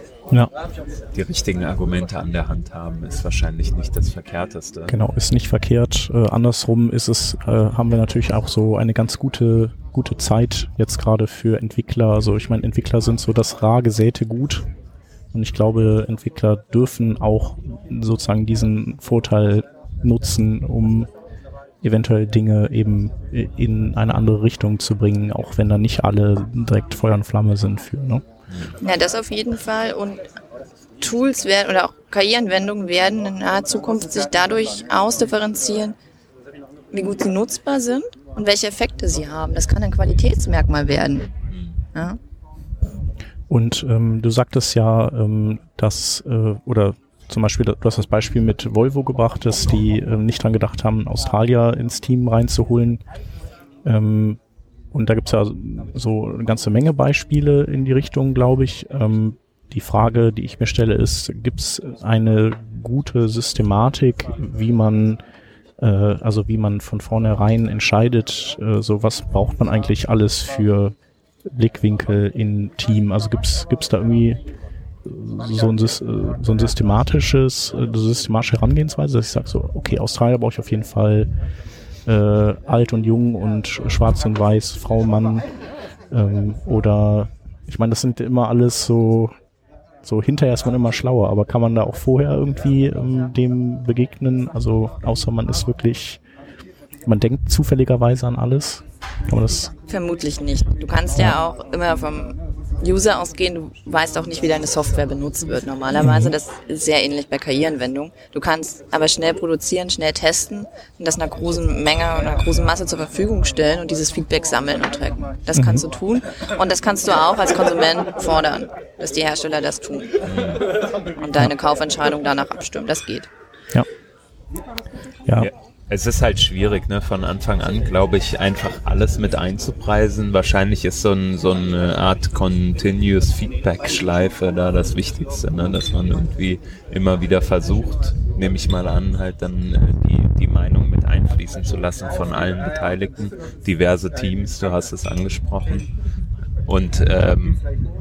Ja, die richtigen Argumente an der Hand haben, ist wahrscheinlich nicht das Verkehrteste. genau, ist nicht verkehrt. Äh, andersrum ist es, äh, haben wir natürlich auch so eine ganz gute, gute Zeit jetzt gerade für Entwickler. Also ich meine, Entwickler sind so das rar gesäte Gut. Und ich glaube, Entwickler dürfen auch sozusagen diesen Vorteil nutzen, um eventuell Dinge eben in eine andere Richtung zu bringen, auch wenn da nicht alle direkt Feuer und Flamme sind für. Ne? Ja, das auf jeden Fall. Und Tools werden oder auch KI-Anwendungen werden in naher Zukunft sich dadurch ausdifferenzieren, wie gut sie nutzbar sind und welche Effekte sie haben. Das kann ein Qualitätsmerkmal werden. Ja. Und ähm, du sagtest ja, ähm, dass, äh, oder zum Beispiel, du hast das Beispiel mit Volvo gebracht, dass die ähm, nicht dran gedacht haben, Australier ins Team reinzuholen. Ähm, und da gibt's ja so eine ganze Menge Beispiele in die Richtung, glaube ich. Ähm, die Frage, die ich mir stelle, ist, gibt's eine gute Systematik, wie man äh, also wie man von vornherein entscheidet, äh, so was braucht man eigentlich alles für Blickwinkel in Team? Also gibt's gibt's da irgendwie so ein, so ein systematisches, äh, systematische Herangehensweise, dass ich sage so, okay, Australier brauche ich auf jeden Fall äh, alt und jung und schwarz und weiß, Frau, Mann ähm, oder Ich meine, das sind immer alles so, so hinterher ist man immer schlauer, aber kann man da auch vorher irgendwie ähm, dem begegnen? Also außer man ist wirklich, man denkt zufälligerweise an alles. Kann man das? Vermutlich nicht. Du kannst ja auch immer vom User ausgehen, du weißt auch nicht, wie deine Software benutzt wird normalerweise. Mhm. Das ist sehr ähnlich bei KI-Anwendungen. Du kannst aber schnell produzieren, schnell testen und das einer großen Menge, einer großen Masse zur Verfügung stellen und dieses Feedback sammeln und tracken. Das mhm. kannst du tun und das kannst du auch als Konsument fordern, dass die Hersteller das tun und deine Kaufentscheidung danach abstimmen. Das geht. Ja. Ja. Es ist halt schwierig, ne, von Anfang an, glaube ich, einfach alles mit einzupreisen. Wahrscheinlich ist so, ein, so eine Art Continuous Feedback-Schleife da das Wichtigste, ne, dass man irgendwie immer wieder versucht, nehme ich mal an, halt dann äh, die, die Meinung mit einfließen zu lassen von allen Beteiligten, diverse Teams, du hast es angesprochen. Und ähm,